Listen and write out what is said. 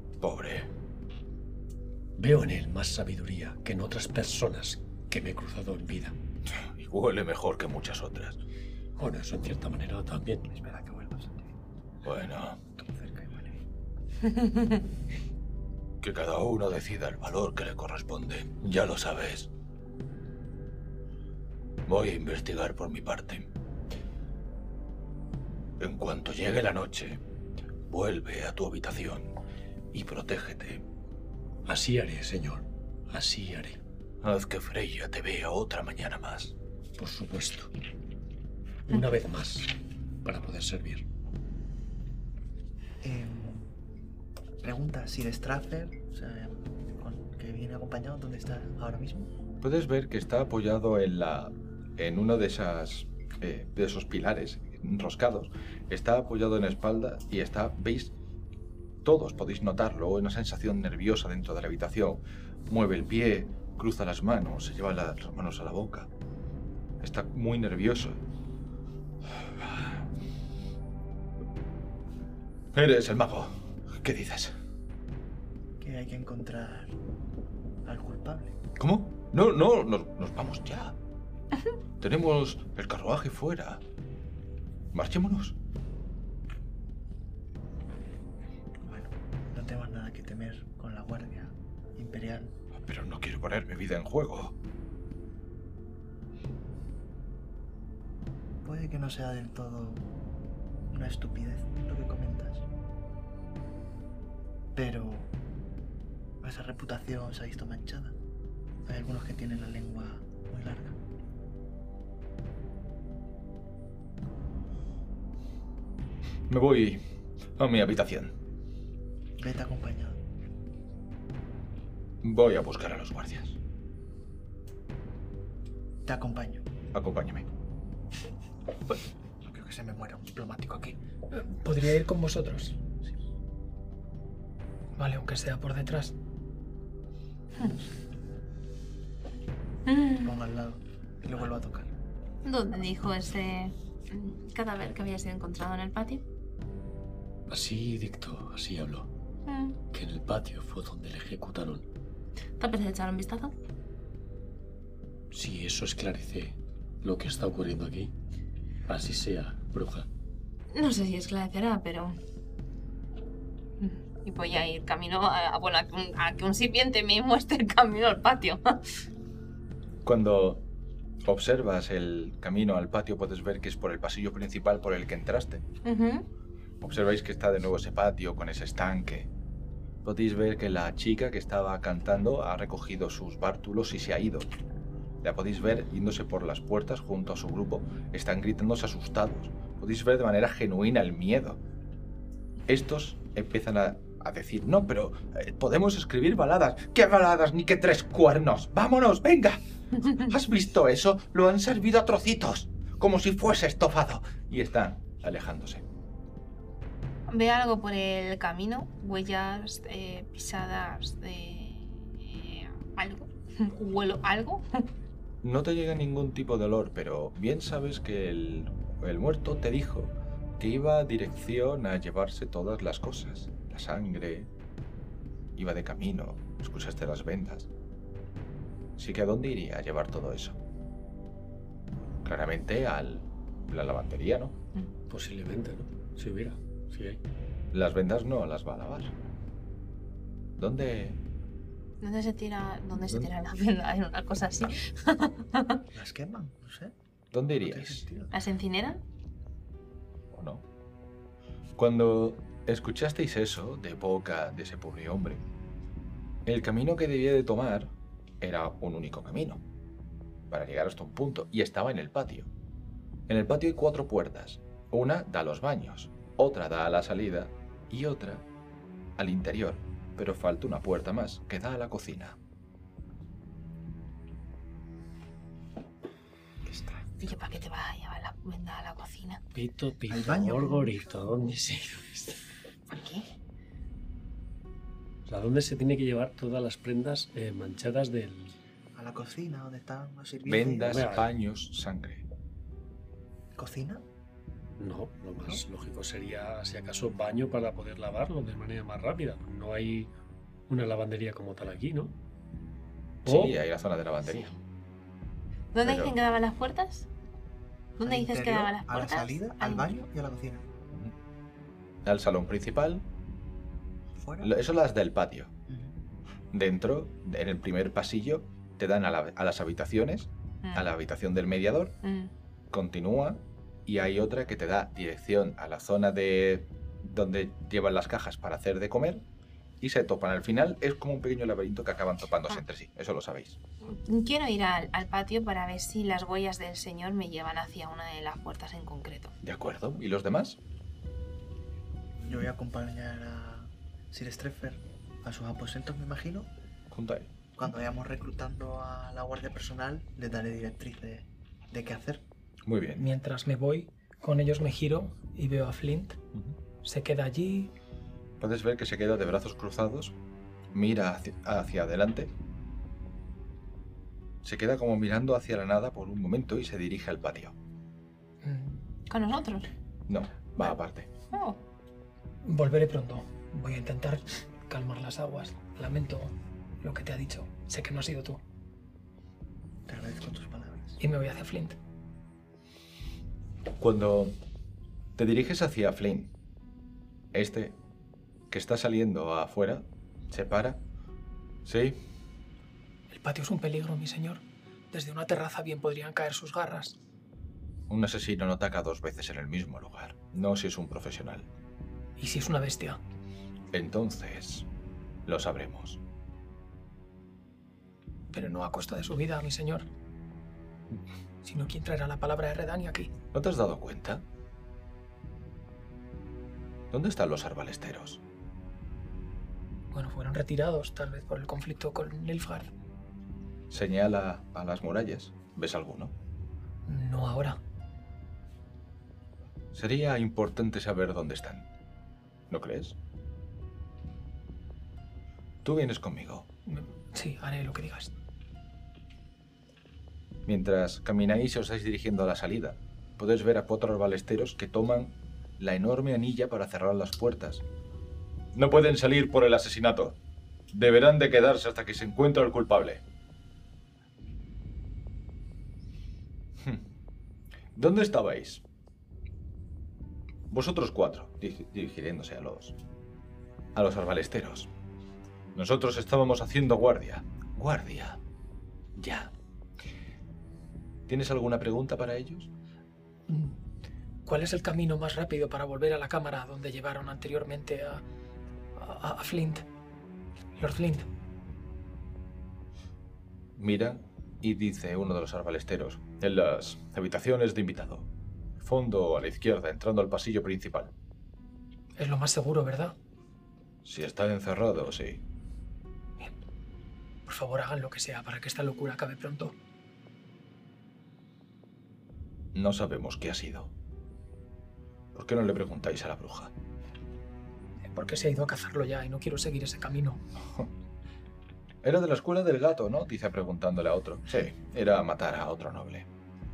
Pobre. Veo en él más sabiduría que en otras personas que me he cruzado en vida. Y huele mejor que muchas otras. Bueno, eso en cierta manera también. Espera que vuelvas. Bueno, cerca y huele. que cada uno decida el valor que le corresponde. Ya lo sabes. Voy a investigar por mi parte. En cuanto llegue la noche, vuelve a tu habitación y protégete. Así haré, señor. Así haré. Haz que Freya te vea otra mañana más. Por supuesto. Una vez más, para poder servir. Em, pregunta, si de Straffer, o sea, que viene acompañado, ¿dónde está ahora mismo? Puedes ver que está apoyado en la en uno de esas eh, de esos pilares enroscados. Está apoyado en la espalda y está veis todos podéis notarlo una sensación nerviosa dentro de la habitación. Mueve el pie, cruza las manos, se lleva las manos a la boca. Está muy nervioso. Eres el mago. ¿Qué dices? Que hay que encontrar al culpable. ¿Cómo? No, no, nos, nos vamos ya. Tenemos el carruaje fuera. Marchémonos. Bueno, no tenemos nada que temer con la Guardia Imperial. Pero no quiero poner mi vida en juego. Puede que no sea del todo una estupidez lo que comentas. Pero esa reputación se ha visto manchada. Hay algunos que tienen la lengua muy larga. Me voy a mi habitación. Vete acompañado. Voy a buscar a los guardias. Te acompaño. Acompáñame. No creo que se me muera un diplomático aquí. ¿Podría ir con vosotros? Vale, aunque sea por detrás. Te pongo al lado y lo vuelvo a tocar. ¿Dónde dijo ese mm, cadáver que había sido encontrado en el patio? Así dictó, así habló. Mm. Que en el patio fue donde le ejecutaron. ¿Te apetece echar un vistazo? Si eso esclarece lo que está ocurriendo aquí, así sea, bruja. No sé si esclarecerá, pero... Y voy a ir camino a, a- bueno, a que, un, a que un sirviente me muestre el camino al patio. Cuando observas el camino al patio, puedes ver que es por el pasillo principal por el que entraste. Ujú. Observáis que está de nuevo ese patio con ese estanque. Podéis ver que la chica que estaba cantando ha recogido sus bártulos y se ha ido. La podéis ver yéndose por las puertas junto a su grupo. Están gritándose asustados. Podéis ver de manera genuina el miedo. Estos empiezan a, a decir, no, pero eh, podemos escribir baladas. ¿Qué baladas ni qué tres cuernos? ¡Vámonos, venga! ¿Has visto eso? Lo han servido a trocitos, como si fuese estofado. Y están alejándose. ¿Ve algo por el camino? ¿Huellas, eh, pisadas de... eh, algo? ¿Huelo algo? No te llega ningún tipo de olor, pero bien sabes que el, el muerto te dijo que iba dirección a llevarse todas las cosas. La sangre. Iba de camino. Escuchaste las vendas. Así que ¿a dónde iría a llevar todo eso? Claramente al la lavandería, ¿no? Posiblemente, ¿no? Si hubiera, si hay. Las vendas no las va a lavar. ¿Dónde? ¿Dónde se tira, dónde se tira la venda? Hay una cosa así. Las queman, no sé. ¿Dónde No sentido. ¿Las incineran? ¿O no? Cuando escuchasteis eso de boca de ese pobre hombre, el camino que debía de tomar era un único camino para llegar hasta un punto y estaba en el patio. En el patio hay cuatro puertas. Una da a los baños, otra da a la salida y otra al interior, pero falta una puerta más que da a la cocina. Qué extraño. ¿Y yo para qué te vas a llevar la a la cocina? Pito, pito, Al baño. gorgorito, ¿dónde se ¿Por qué? O sea, ¿dónde se tiene que llevar todas las prendas eh, manchadas del... A la cocina, donde están los sirvientes. Vendas, paños, sangre. ¿Cocina? No, lo más lógico sería, si acaso, baño para poder lavarlo de manera más rápida. No hay una lavandería como tal aquí, ¿no? Sí, O- hay la zona de lavandería. ¿Dónde Pero- dicen que daban las puertas? ¿Dónde Al dices que daban las A la puertas? salida, al baño y a la cocina. Al salón principal, ¿Fuera? eso las del patio. Dentro, en el primer pasillo, te dan a, la- a las habitaciones, Mm, a la habitación del mediador, mm. continúa y hay otra que te da dirección a la zona de donde llevan las cajas para hacer de comer y se topan. Al final es como un pequeño laberinto que acaban topándose Ah. entre sí, eso lo sabéis. Quiero ir al, al patio para ver si las huellas del señor me llevan hacia una de las puertas en concreto. ¿De acuerdo? ¿Y los demás? Yo voy a acompañar a Sir Streffer a sus aposentos, me imagino. Junto a él. Cuando vayamos reclutando a la guardia personal, les daré directriz de, de qué hacer. Muy bien. Mientras me voy, con ellos me giro y veo a Flint. Ujú. Se queda allí. Puedes ver que se queda de brazos cruzados, mira hacia, hacia adelante, se queda como mirando hacia la nada por un momento y se dirige al patio. Mm, ¿Con nosotros? No, va aparte. Oh, Volveré pronto. Voy a intentar calmar las aguas. Lamento lo que te ha dicho. Sé que no has sido tú. Te agradezco tus palabras. Y me voy hacia Flint. Cuando te diriges hacia Flynn, este que está saliendo afuera se para. Sí, El patio es un peligro, mi señor. Desde una terraza bien podrían caer sus garras. un asesino no ataca dos veces en el mismo lugar. No si es un profesional. ¿Y si es una bestia? Entonces, lo sabremos. Pero no a costa de su vida, mi señor. Sino quién traerá la palabra de Redani aquí. ¿No te has dado cuenta? ¿Dónde están los arbalesteros? Bueno, fueron retirados, tal vez por el conflicto con Nilfgaard. Señala a las murallas. ¿Ves alguno? No ahora. Sería importante saber dónde están. ¿No crees? Tú vienes conmigo. Sí, haré lo que digas. Mientras camináis y os estáis dirigiendo a la salida, podéis ver a cuatro arbalesteros que toman la enorme anilla para cerrar las puertas. No pueden salir por el asesinato. Deberán de quedarse hasta que se encuentre el culpable. Hmm. ¿Dónde estabais? Vosotros cuatro, dirigiéndose a los... a los arbalesteros. Nosotros estábamos haciendo guardia. Guardia. Ya. ¿Tienes alguna pregunta para ellos? Mm. ¿Cuál es el camino más rápido para volver a la cámara donde llevaron anteriormente a, a, a Flint? Lord Flint. Mira y dice uno de los arbalesteros, en las habitaciones de invitado. Fondo a la izquierda, entrando al pasillo principal. Es lo más seguro, ¿verdad? Si está encerrado, sí. Bien. Por favor, hagan lo que sea para que esta locura acabe pronto. No sabemos qué ha sido. ¿Por qué no le preguntáis a la bruja? Porque se ha ido a cazarlo ya y no quiero seguir ese camino. Era de la escuela del gato, ¿no? Dice preguntándole a otro. Sí, era matar a otro noble.